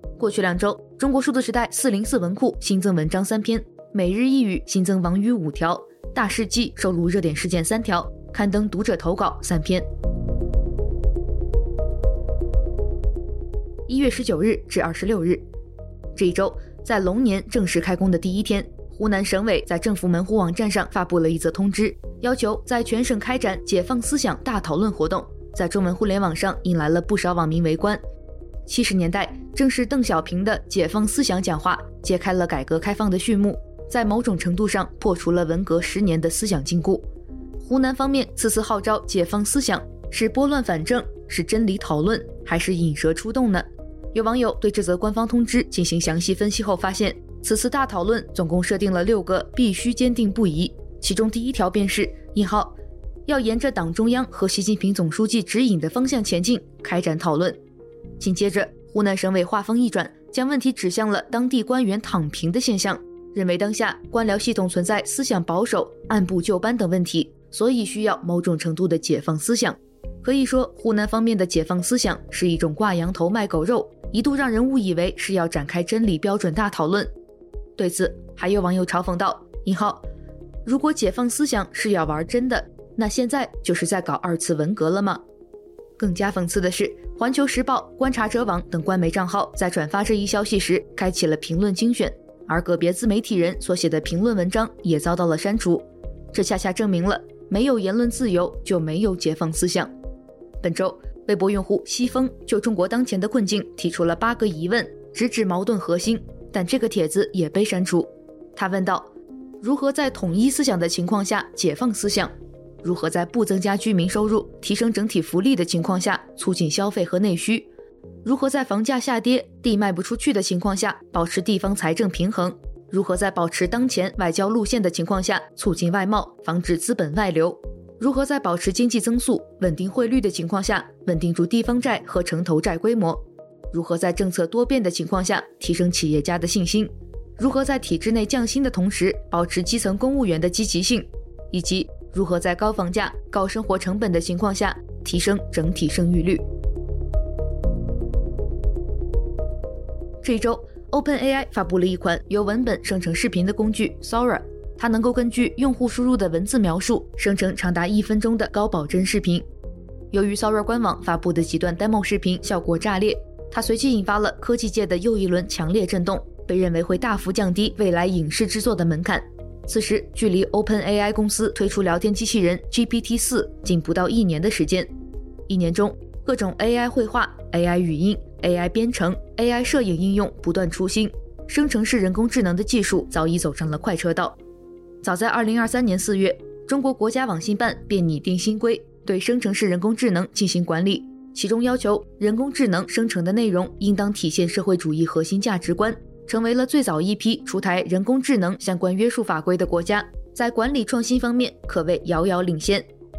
过去两周，中国数字时代四零四文库新增文章三篇，每日一语新增网语五条，大事记收录热点事件三条，刊登读者投稿三篇。一月十九日至二十六日，这一周在龙年正式开工的第一天。湖南省委在政府门户网站上发布了一则通知，要求在全省开展解放思想大讨论活动，在中文互联网上引来了不少网民围观。七十年代，正是邓小平的解放思想讲话揭开了改革开放的序幕，在某种程度上破除了文革十年的思想禁锢。湖南方面此次号召解放思想，是拨乱反正，是真理讨论，还是引蛇出洞呢？有网友对这则官方通知进行详细分析后发现。此次大讨论总共设定了六个必须坚定不移，其中第一条便是“引号要沿着党中央和习近平总书记指引的方向前进，开展讨论”。紧接着，湖南省委话锋一转，将问题指向了当地官员躺平的现象，认为当下官僚系统存在思想保守、按部就班等问题，所以需要某种程度的解放思想。可以说，湖南方面的解放思想是一种挂羊头卖狗肉，一度让人误以为是要展开真理标准大讨论。对此，还有网友嘲讽道：“你好，如果解放思想是要玩真的，那现在就是在搞二次文革了吗？”更加讽刺的是，《环球时报》、观察者网等官媒账号在转发这一消息时，开启了评论精选，而个别自媒体人所写的评论文章也遭到了删除。这恰恰证明了，没有言论自由就没有解放思想。本周，微博用户西风就中国当前的困境提出了八个疑问，直指矛盾核心。但这个帖子也被删除。他问道：“如何在统一思想的情况下解放思想？如何在不增加居民收入、提升整体福利的情况下促进消费和内需？如何在房价下跌、地卖不出去的情况下保持地方财政平衡？如何在保持当前外交路线的情况下促进外贸、防止资本外流？如何在保持经济增速、稳定汇率的情况下稳定住地方债和城投债规模？”如何在政策多变的情况下提升企业家的信心？如何在体制内降薪的同时保持基层公务员的积极性？以及如何在高房价、高生活成本的情况下提升整体生育率？这一周，OpenAI 发布了一款由文本生成视频的工具 Sora，它能够根据用户输入的文字描述生成长达一分钟的高保真视频。由于 Sora 官网发布的几段 demo 视频效果炸裂。它随即引发了科技界的又一轮强烈震动，被认为会大幅降低未来影视制作的门槛。此时，距离 OpenAI 公司推出聊天机器人 GPT-4 仅不到一年的时间。一年中，各种 AI 绘画、AI 语音、AI 编程、AI 摄影应用不断出新，生成式人工智能的技术早已走上了快车道。早在2023年4月，中国国家网信办便拟定新规，对生成式人工智能进行管理。其中要求，人工智能生成的内容应当体现社会主义核心价值观，成为了最早一批出台人工智能相关约束法规的国家，在管理创新方面可谓遥遥领先。